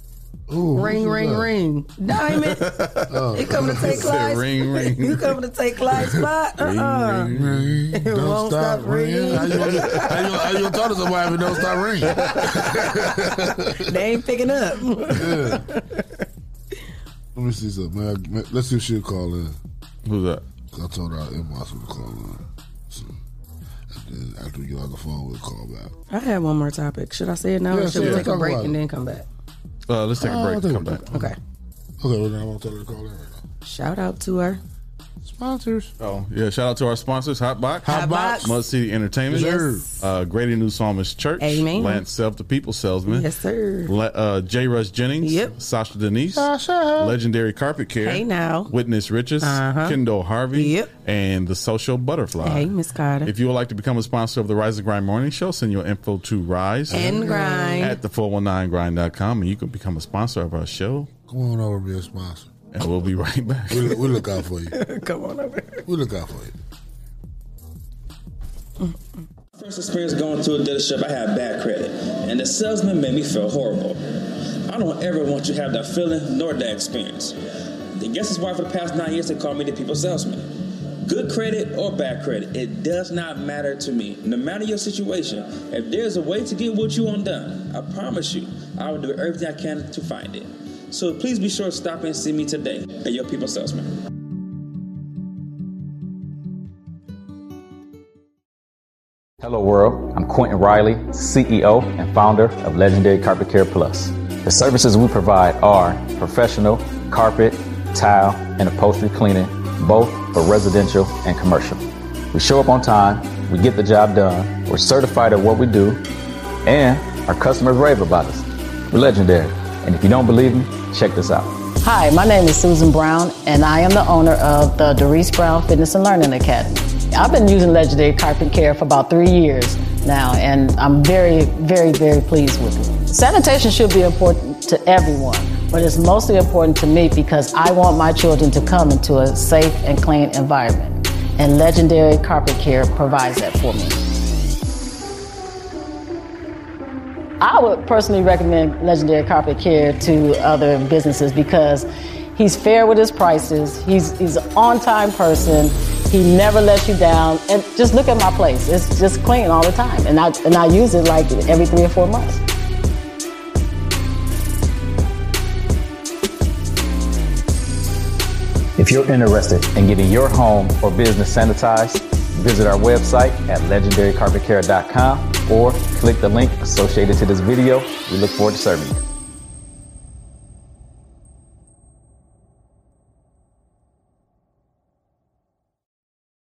Ooh, ring, who's ring, that? Oh. ring. Diamond, you coming to take Said Clyde's? ring, ring. you coming to take Clyde's spot? Uh-uh. Ring, ring, It don't won't stop, stop ringing. ringing. How you gonna- how you how you gonna talk to somebody if it don't stop ringing? they ain't picking up. Yeah. Let me see something. Man, man, let's see if she'll call in. Who's that? I told her our inbox would call in. So, and then after we get off the phone, we'll call back. I have one more topic. Should I say it now Yeah, or should say we it. take a Talk break about and it. then come back? Uh, let's take a Oh, break. I Come back. Okay. Okay, well, then I won't tell her to call in right now. Shout out to our Sponsors. Oh yeah! Shout out to our sponsors: Hotbox, Hotbox. Must City Entertainment, Yes. uh, Greater New Psalmist Church, Amen. Lance Self, the People Salesman, Yes, sir. Le- uh, J. Rush Jennings, yep. Sasha Denise, Sasha. Legendary Carpet Care, Hey, now. Witness Riches, Uh-huh. Kendall Harvey, yep. and the Social Butterfly. Hey, Miss Carter. If you would like to become a sponsor of the Rise and Grind Morning Show, send your info to Rise And Grind. at the419grind.com and you can become a sponsor of our show. Come on over and be a sponsor. And we'll be right back. We look, we look out for you. Come on over. We look out for you. First experience going to a dealership, I had bad credit, and the salesman made me feel horrible. I don't ever want you to have that feeling nor that experience. I guess it's why for the past nine years they call me the people salesman. Good credit or bad credit, it does not matter to me. No matter your situation, if there's a way to get what you want done, I promise you, I will do everything I can to find it. So please be sure to stop and see me today at your people salesman. Hello, world. I'm Quentin Riley, CEO and founder of Legendary Carpet Care Plus. The services we provide are professional carpet, tile, and upholstery cleaning, both for residential and commercial. We show up on time, we get the job done, we're certified at what we do, and our customers rave about us. We're legendary. And if you don't believe me, check this out. Hi, my name is Susan Brown, and I am the owner of the Doris Brown Fitness and Learning Academy. I've been using Legendary Carpet Care for about three years now, and I'm very, very, very pleased with it. Sanitation should be important to everyone, but it's mostly important to me because I want my children to come into a safe and clean environment, and Legendary Carpet Care provides that for me. I would personally recommend Legendary Carpet Care to other businesses because he's fair with his prices. He's he's an on-time person. He never lets you down. And just look at my place; it's just clean all the time, and I and I use it like every three or four months. If you're interested in getting your home or business sanitized, visit our website at legendarycarpetcare.com or click the link associated to this video. We look forward to serving you.